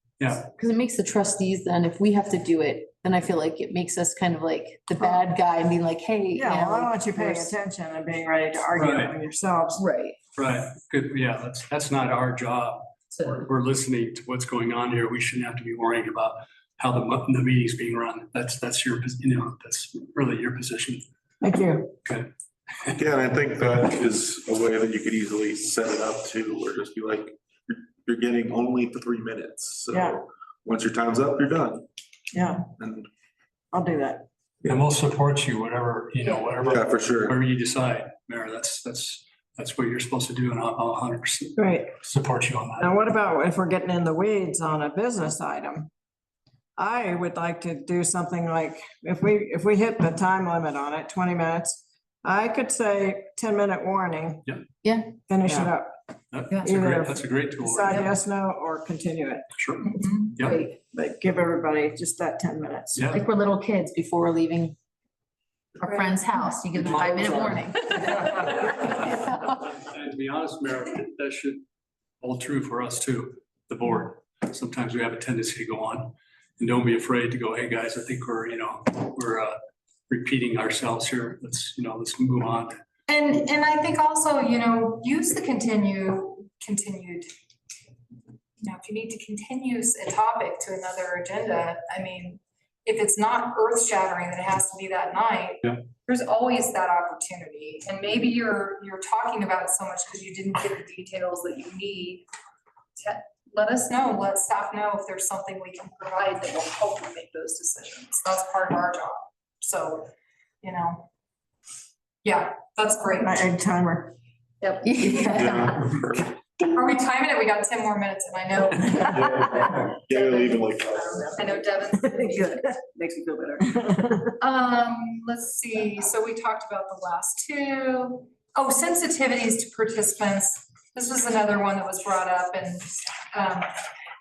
Because it makes the trustees then, if we have to do it, then I feel like it makes us kind of like the bad guy and being like, hey. you Yeah, well, I know, want you paying we're- attention and being ready to argue Right. with yourselves. Right. Right, good, yeah, that's, that's not our job. So We're, we're listening to what's going on here. We shouldn't have to be worrying about how the, mu- the meeting's being run. That's, that's your, pos- you know, that's really your position. Thank you. Yeah, and I think that is a way that you could easily set it up to, or just be like, you're, you're getting only the three minutes. Yeah. So once your time's up, you're done. Yeah, And, I'll do that. And we'll support you, whatever, you know, yeah, whatever, for sure. whatever you decide, Mayor, that's, that's, that's what you're supposed to do and I'll, I'll hundred percent Great. support you on that. Now, what about if we're getting in the weeds on a business item? I would like to do something like, if we, if we hit the time limit on it, twenty minutes, I could say ten-minute warning. Yeah. Yeah. Finish it up, That- That's a Yeah. great, that's a great tool. decide yes, no, or continue it, Sure, Mhm. yeah, but give everybody just that ten minutes. yeah. Like we're little kids before we're leaving our friend's house, you give them five minute warning. And to be honest, Mayor, that should hold true for us too, the board. Sometimes we have a tendency to go on and don't be afraid to go, hey, guys, I think we're, you know, we're uh, repeating ourselves here. Let's, you know, let's move on. And, and I think also, you know, use the continue, continued. You know, if you need to continue a topic to another agenda, I mean, if it's not earth shattering that it has to be that night. Yeah. There's always that opportunity, and maybe you're, you're talking about it so much because you didn't get the details that you need. to- Let us know, let staff know if there's something we can provide that will help you make those decisions, that's part of our job, so, you know. Yeah, that's great. My egg timer. Yep. Yeah. Yeah, perfect. Are we timing it? We got ten more minutes and I know. Yeah, we'll even like. I know Devin's. Good, makes me feel better. Um, let's see, so we talked about the last two. Oh, sensitivities to participants. This was another one that was brought up and, um,